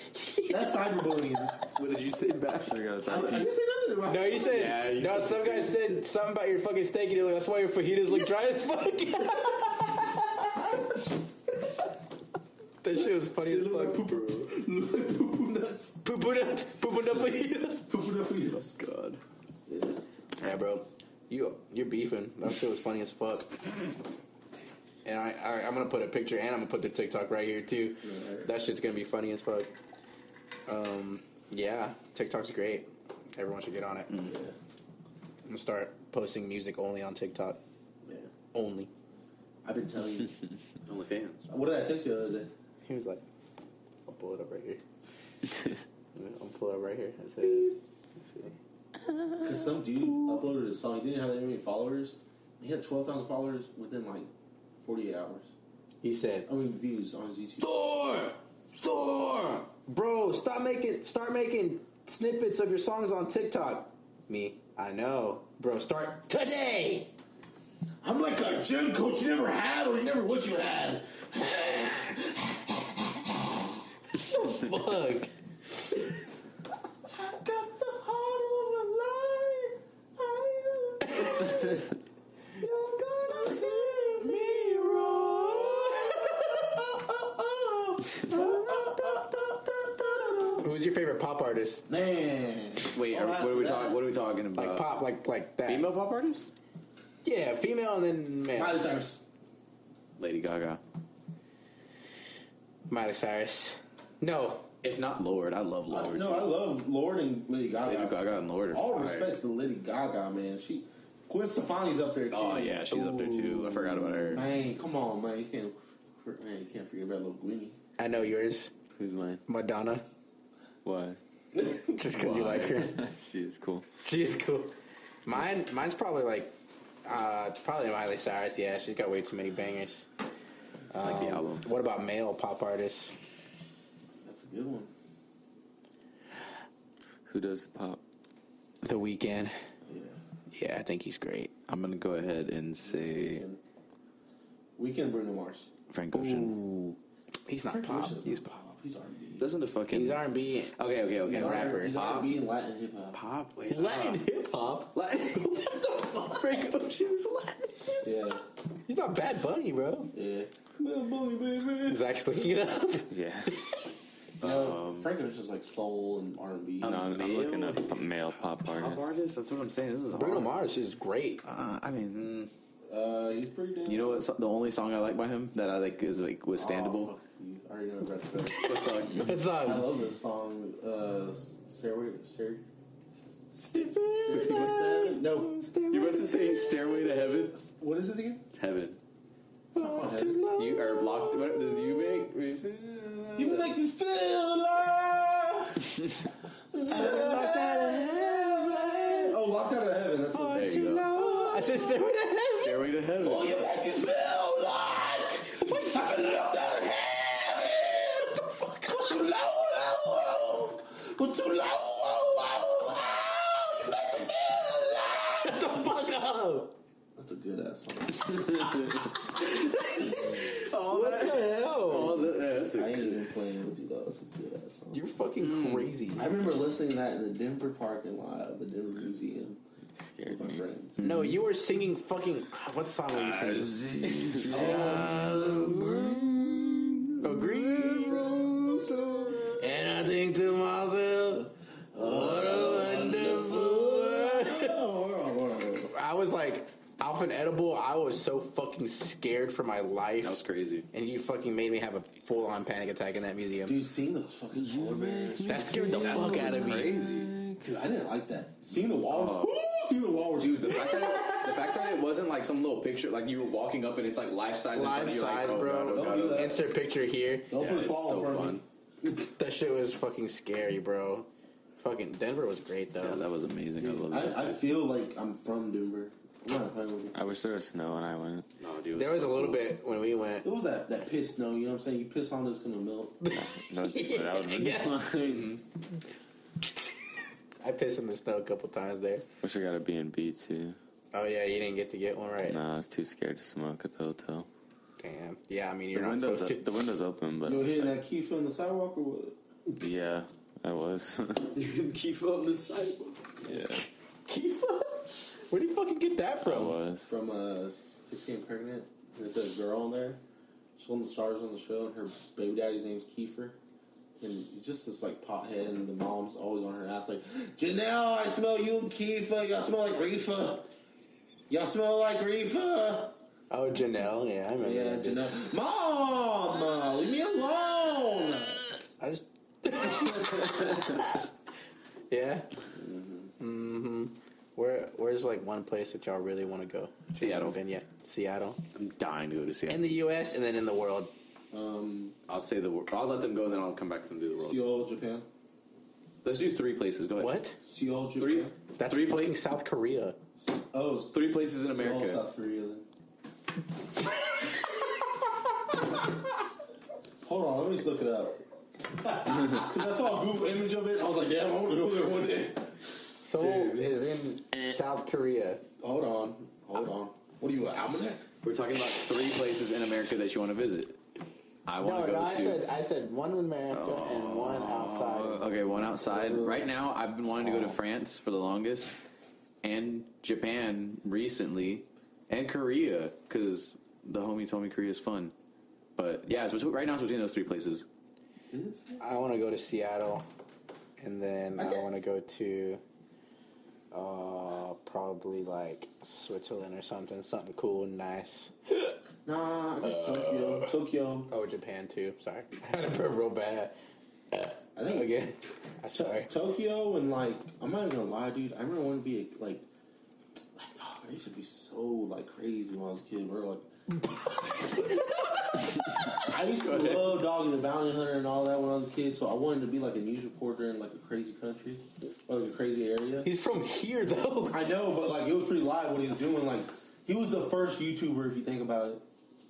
That's cyberbullying. What did you say back? There goes I, I our didn't say nothing about No, you said Yeah, you no. said- some guy said something about your fucking steak, and you're like, that's why your fajitas look dry as fuck. that shit was funny as Look fuck. like poo- look like poo-poo nuts. Poo poo nut, poo poo nut fajitas. Poo-poo nut fajitas. God. Yeah, bro, you you're beefing. That shit was funny as fuck. And I, I I'm gonna put a picture and I'm gonna put the TikTok right here too. That shit's gonna be funny as fuck. Um, yeah, TikTok's great. Everyone should get on it. I'm gonna start posting music only on TikTok. Yeah. Only. I've been telling you. Only fans. What did I text you the other day? He was like, I'll pull it up right here. I'll pull it up right here. I said, let's see. Because some dude uploaded a song. He didn't have that many followers. He had 12,000 followers within like 48 hours. He said, I mean, views on his YouTube. Thor, Thor, bro, stop making, start making snippets of your songs on TikTok. Me, I know, bro. Start today. I'm like a gym coach you never had or you never wish you had. Fuck. I got the heart of a lion. Who's your favorite pop artist? Man. Wait, are, Oh, what are we that- talking? What are we talking about? Like pop, like like that. Female pop artist? Yeah, female, and then man. Miley Cyrus. Lady Gaga. Miley Cyrus. No, If not Lord, I love Lord. Uh, No, I love Lord and Lady Gaga. Lady Gaga and Lord. Are All fire. respect to Lady Gaga, man. She, Gwen Stefani's up there too. Oh yeah, she's up there too. I forgot about her. Man, come on, man. You can't, man, you can't forget about little Gwenny. I know yours. Who's mine? Madonna. Why? Just because you Why? like her. she is cool. She is cool. Mine, mine's probably like, uh, probably Miley Cyrus. Yeah, she's got way too many bangers. like the album. What about male pop artists? That's a good one. Who does the pop? The weekend. Yeah, I think he's great. I'm gonna go ahead and say We can Bruno Mars. Frank Ocean. Ooh, he's not Frank pop. Ocean's He's not pop. pop. He's R&B. Doesn't the fucking He's R and B. okay, okay, okay, He's rapper. He's pop, R&B and Latin hip hop. pop, wait, Latin pop. hip hop. Latin. Frank Ocean is Latin. Yeah, He's not Bad Bunny, bro. yeah. Little bully baby. He's actually you know. Yeah. No, Um, Frank Ocean's like soul and R&B. No, I'm, I'm male? looking up male pop Pop artists. artist. That's what I'm saying. This is Bruno hard. Mars is great. Uh, I mean, Uh, he's pretty damn. mm, you know what? so- The only song I like by him that I like is like Oh, withstandable. fuck you. I already know what that's about. What song? It's I um, love this song. Uh, stairway, stair. Stupid. No, You about to say Stairway to Heaven? what is it again? Heaven. It's not called Heaven. You are locked. What, did you make me feel? You make me feel alive. locked out of heaven. Oh, locked out of heaven. That's what There you go. I said stay with that. Stairway to Heaven. You make me feel like I've been locked out of heaven. But too low, low, low. But too low, low, low, low. You make me feel alive. Shut the fuck up. That's a good ass song. All What that. the hell? All that. yeah, That's a I ain't good. even playing with you though. It's a good ass song. You're fucking crazy. I remember listening to that in the Denver parking lot of the Denver Museum with Scared my me. friends. No, you were singing fucking. What song were you singing? Oh, green. And I think to myself, what a wonderful world. I was like, off an edible, I was so fucking scared for my life. That was crazy. And you fucking made me have a full on panic attack in that museum. Dude, seeing those fucking polar bears. that scared the fuck out of me. Crazy. Dude, I didn't like that. Seeing the walls. Ooh, seeing the walls. Dude, the fact, that it, the fact that it wasn't like some little picture, like you were walking up and it's like life size. Life size, "Oh, bro. Don't do that. Insert picture here. Don't Yeah, put it's a wall in so front of fun. me. That shit was fucking scary, bro. Fucking Denver was great though. Yeah, that was amazing. I love it. I, I feel like I'm from Denver. I'm not playing with you. I wish there was snow and I went. No, dude, it there was a so little cool. bit when we went. It was that, that piss snow, you know what I'm saying? You piss on it, it's gonna melt. No, that would have been fun. I pissed in the snow a couple times there. Wish I got a B&B too. Oh yeah, you didn't get to get one right. No, I was too scared to smoke at the hotel. Damn. Yeah, I mean The you're not windows, supposed to. the windows open, but You were hitting that key from the sidewalk or what? yeah, I was. Keep on the sidewalk. yeah, Keep up. Where do you fucking get that I Oh, from? was. from uh, 16 and Pregnant. And it says girl on there. She's one of the stars on the show, and her baby daddy's name's Kiefer. And he's just this like pothead, and the mom's always on her ass, like, Janelle, I smell you and Kiefer. Y'all smell like reefer. Y'all smell like reefer. Oh, Janelle. Yeah, I remember. Yeah, that bitch. Janelle. Mom, uh, leave me alone. I just. yeah. Mm-hmm. Where Where's like one place that y'all really want to go? Seattle. Been yet? Seattle. I'm dying to go to Seattle. In the U.S. and then in the world. Um, I'll say the world. I'll let them go, and then I'll come back to them do the world. Seoul, Japan. Let's do three places. Go ahead. What? Seoul, Japan. Three. That's three fucking places. South Korea. Oh, Three places in Seoul, America. South Korea. Then. Hold on, let me just look it up. Because I saw a Google image of it, I was like, damn, I want to go there one day. Seoul is Eh. in South Korea. Hold on, hold on. What are you, an almanac? We're talking about three places in America that you want to visit. I want No, to go Oh. no, I to. said I said one in America and one outside. Okay, one outside. Right now, I've been wanting to go to France for the longest, and Japan recently, and Korea because the homie told me Korea is fun. But yeah, it's between, right now it's between those three places. Is it? I want to go to Seattle, and then I Okay. want to go to uh, probably like Switzerland or something, something cool and nice. Nah, I guess Tokyo. Tokyo. Oh, Japan too. Sorry, I had a burp real bad I think again. I'm sorry. Tokyo and like, I'm not even gonna lie, dude. I remember wanting to be like, like, dog, I used to be so like crazy when I was a kid, bro. Like, I used to love Dog and the Bounty Hunter and all that when I was a kid, so I wanted to be like a news reporter in like a crazy country or like a crazy area. He's from here though. I know, but like it was pretty live what he was doing. Like he was the first YouTuber, if you think about it.